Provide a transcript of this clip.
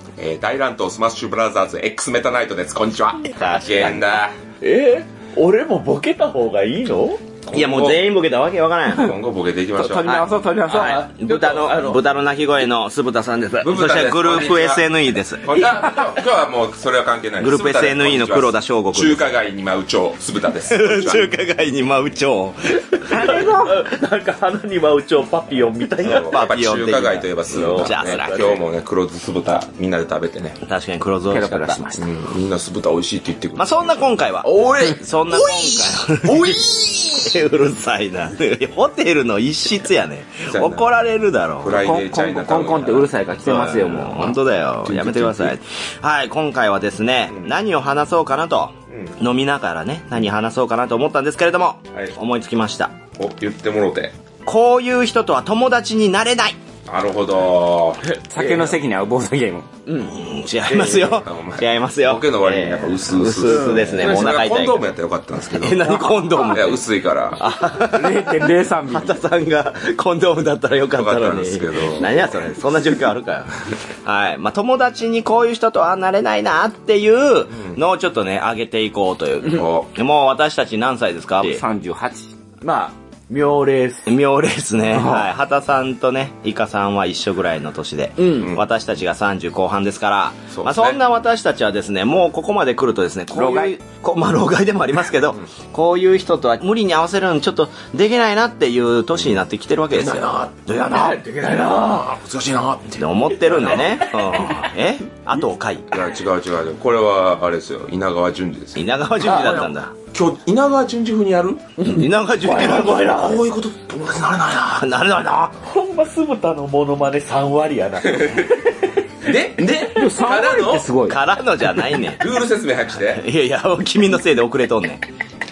えー大乱闘スマッシュブラザーズ X メタナイトです。こんにちは。かにゲンだ。えー、俺もボケた方がいいのいや、もう全員ボケたわけわからんやん。今後ボケていきましょ取りう。直そう、取り直そう。はい、豚の、豚の鳴き声の酢豚さんです。豚ですそしてグループこんにちは SNE です。こんな今日はもうそれは関係ないグループ SNE の黒田翔翔吾中君です。華街に舞う蝶、酢豚 です。こんにちは華街に舞う蝶。 なんか花に舞う蝶パピヨンみた いな。やっぱ中華街といえば酢豚、じゃあそらね、今日もね黒酢豚みんなで食べてね、確かに黒酢美ペ味ロペしかっロたし。ましうた。ん、みんな酢豚美味しいって言ってくるまあ、そんな今回は。おいそんな今回は。おいう るさいな。ホテルの一室やね。怒られるだろフライデコンーチコャイナンタコウンンコンってうるさいから来てますよ、もう。本当だよ。やめてください。はい、今回はですね、何を話そうかなと、飲みながらね、何話そうかなと思ったんですけれども、はい思いつきました。お言ってもろてこういう人とは友達になれない。なるほど酒の席に合うボードゲーム。うん違いますよ。違いますよ。ボケの割になんか薄々えー薄々ですね。もうおそれ腹は痛コンいドー。ムやったらよかったんですけどえ、何コンドームいや薄いから0.03ミリ。田さんがコンドームだったらよかったのよかったんにですけど。何やそれ。そんな状況あ るかよ。はい。まあ、友達にこういう人とはなれないなっていうのをちょっとね、上げていこうという。おもう私たち何歳ですか38。まあ、妙齢っす。妙齢ですね。はい。畑さんとね、イカさんは一緒ぐらいの年で。うん私たちが30後半ですから。そうですねまあ、そんな私たちはですね、もうここまで来るとですね、こういう老害こうまあ、老害でもありますけど、こういう人とは無理に合わせるのちょっとできないなっていう年になってきてるわけですよ。どうやなできないな難しいなって思ってるんでね。うん、えあとを書い。いや違う違うこれはあれですよ稲川淳二ですよ稲川淳二だったんだ。今日稲川淳二風にやる稲川淳二だったんだ。こういうこと友達になれないな なるほど。ほんま酢豚のモノマネ3割やな。でで3ただ割っのてすごい。 からのじゃないねルール説明早くしてん。いやいや、君のせいで遅れとんねん。